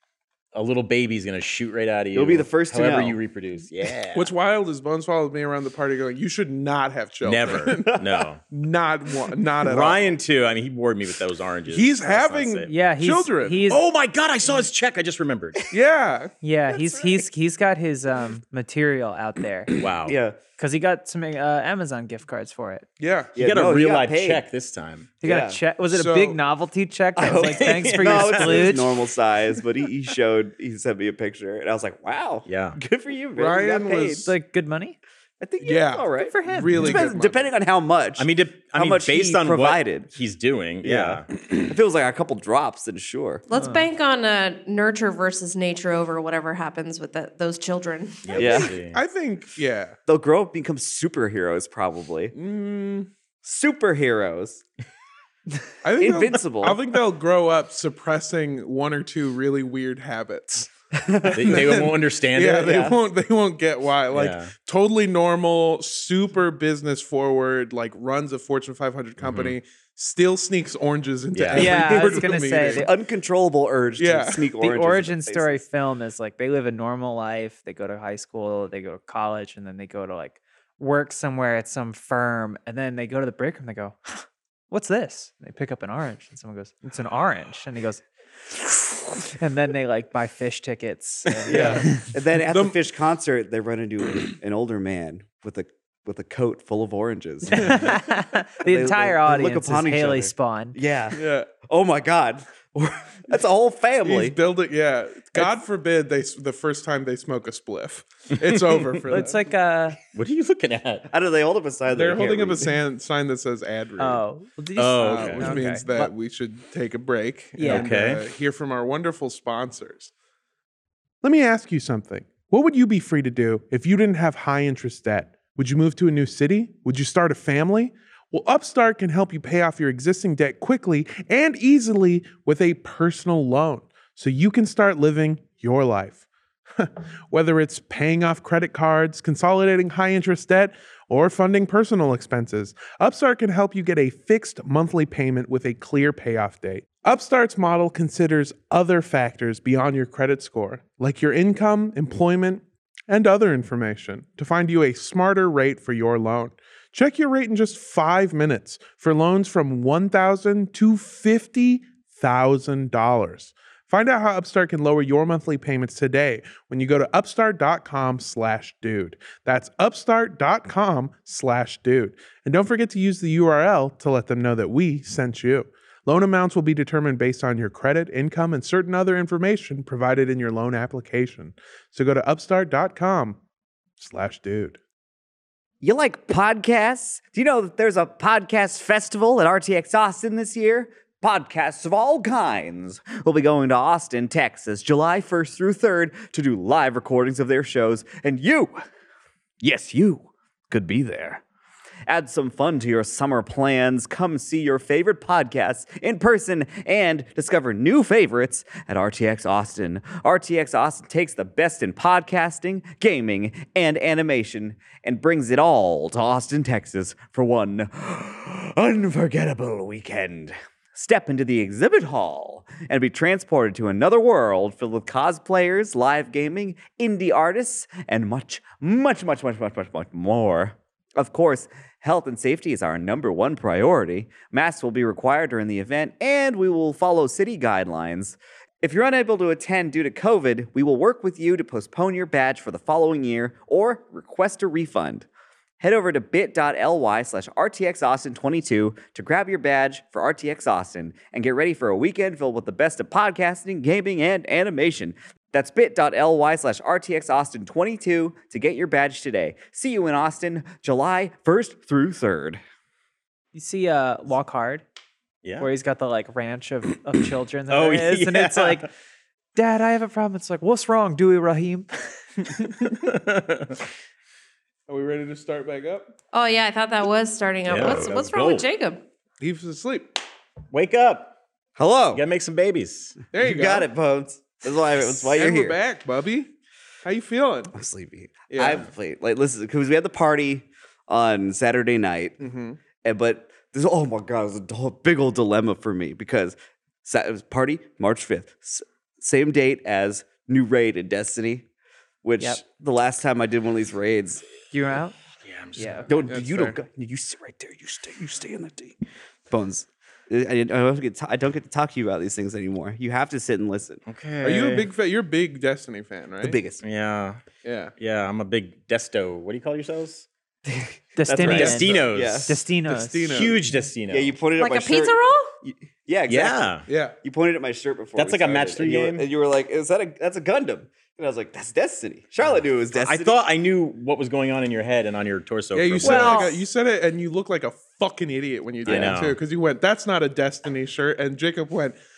A little baby's gonna shoot right out of you. You'll be the first to however know. you reproduce. Yeah. What's wild is Bones followed me around the party going, "You should not have children. never? no. not one, not at all." Ryan too. I mean, he bored me with those oranges. He's That's not having- safe. Yeah, he's, Children. He's Oh my god! I saw his check. I just remembered. Yeah, yeah, he's he's he's got his um material out there Wow. Yeah. because he got some uh, Amazon gift cards for it. yeah. You got no, a he real life paid. check this time. He Yeah. got a check. Was it So- a big novelty check? That was like, thanks for no, your it's his splooge. normal size, but he, he showed. He sent me a picture, and I was like, "Wow, Yeah. good for you, man. Ryan you got paid. was- It's like good money. I think Yeah. yeah, all right Good for him. Really Depends- good money. depending on how much. I mean, de- I How mean, much based he on what provided. he's doing. Yeah. if it was like a couple drops, then sure. Let's bank on uh, nurture versus nature over whatever happens with the, those children. Yeah. we'll see. I think yeah. They'll grow up, and become superheroes, probably. Mm, Superheroes. I think they'll- Invincible. I think they'll grow up suppressing one or two really weird habits. they, they won't understand yeah, it. they won't. They won't get why. Like Yeah. totally normal, super business forward. Like runs a Fortune 500 company. Still sneaks oranges into Yeah. every Yeah, I was boardroom gonna say, meeting. they- The uncontrollable urge Yeah. to sneak The oranges. in origin places. story film is like they live a normal life. They go to high school, they go to college, and then they go to like work somewhere at some firm, and then they go to the break room. They go, "What's this?" And they pick up an orange, and someone goes, "It's an orange," and he goes, and then they like buy fish tickets. and, Yeah. And then at The- the, fish concert, they run into a- an older man with a with a coat full of oranges. the they- entire they look audience is upon each Haley other. Spawn. yeah. yeah. Oh my God. That's a whole family. He's building, yeah. God forbid they s- the first time they smoke a spliff, it's over for them. It's like uh, a What are you looking at? How do they hold up a sign? they're holding up a sand, sign that says "ad read," oh, well, did you- Oh, uh, okay. which Okay. means that we should take a break. Yeah. and, Okay. uh, hear from our wonderful sponsors. Let me ask you something. What would you be free to do if you didn't have high interest debt? Would you move to a new city? Would you start a family? Well, Upstart can help you pay off your existing debt quickly and easily with a personal loan so you can start living your life. Whether it's paying off credit cards, consolidating high interest debt, or funding personal expenses, Upstart can help you get a fixed monthly payment with a clear payoff date. Upstart's model considers other factors beyond your credit score, like your income, employment, and other information to find you a smarter rate for your loan. Check your rate in just five minutes for loans from $1,000 to $50,000. Find out how Upstart can lower your monthly payments today when you go to upstart.com slash dude. That's upstart.com slash dude. And don't forget to use the URL to let them know that we sent you. Loan amounts will be determined based on your credit, income, and certain other information provided in your loan application. So go to upstart.com slash dude. You like podcasts? Do you know that there's a podcast festival at RTX Austin this year? Podcasts of all kinds will be going to Austin, Texas, July 1st through 3rd to do live recordings of their shows, and you, yes, you, could be there. Add some fun to your summer plans. Come see your favorite podcasts in person and discover new favorites at RTX Austin. RTX Austin takes the best in podcasting, gaming, and animation and brings it all to Austin, Texas for one unforgettable weekend. Step into the exhibit hall and be transported to another world filled with cosplayers, live gaming, indie artists, and much, much, much, much, much, much, much more. Of course, health and safety is our number one priority. Masks will be required during the event, and we will follow city guidelines. If you're unable to attend due to COVID, we will work with you to postpone your badge for the following year or request a refund. Head over to bit.ly slash RTXAustin22 to grab your badge for RTX Austin and get ready for a weekend filled with the best of podcasting, gaming, and animation. That's bit.ly slash RTXAustin22 to get your badge today. See you in Austin, July 1st through 3rd. you see, uh, Walk Hard. Yeah. where he's got the like ranch of, of children that Oh, there is, and it's yeah. like, Dad, I have a problem. It's like, what's wrong, Dewey Rahim? Are we ready to start back up? Oh yeah, I thought that was starting up. Yeah, what's that what's was wrong with gold. Jacob? He's asleep. Wake up. Hello. You gotta make some babies. There you, got it, Bones. That's why. That's why you're and here. we're back, Bubby. How you feeling? I'm sleepy. Yeah. I've played like listen because we had the party on Saturday night, and but this oh my god, it was a d- big old dilemma for me because sa- it was party March fifth, s- same date as new raid in Destiny, which Yep. the last time I did one of these raids, You were out? Yeah, I'm just Yeah. don't That's you don't fair. go, you sit right there, you stay, you stay in that date. Bones, I, I don't get to, I don't get to talk to you about these things anymore. You have to sit and listen. okay. Are you a big fan? You're a big Destiny fan, right? The biggest. Yeah, Yeah. yeah. I'm a big Desto. What do you call yourselves? Destinian. right. Destinos. Yeah. Destinos. Destino. Huge Destino. Yeah, you pointed Like at my a pizza shirt. roll? Y- Yeah, exactly. Yeah. Yeah. You pointed at my shirt before. That's we like a match started, and three you were- game? and you were like, "Is that a that's a Gundam?" And I was like, "That's Destiny." Charlotte knew it was Destiny. I thought I knew what was going on in your head and on your torso. Yeah, for you a said it while. like a, you said it, and you look like a fucking idiot when you did know. it too, because you went, "That's not a Destiny shirt," and Jacob went,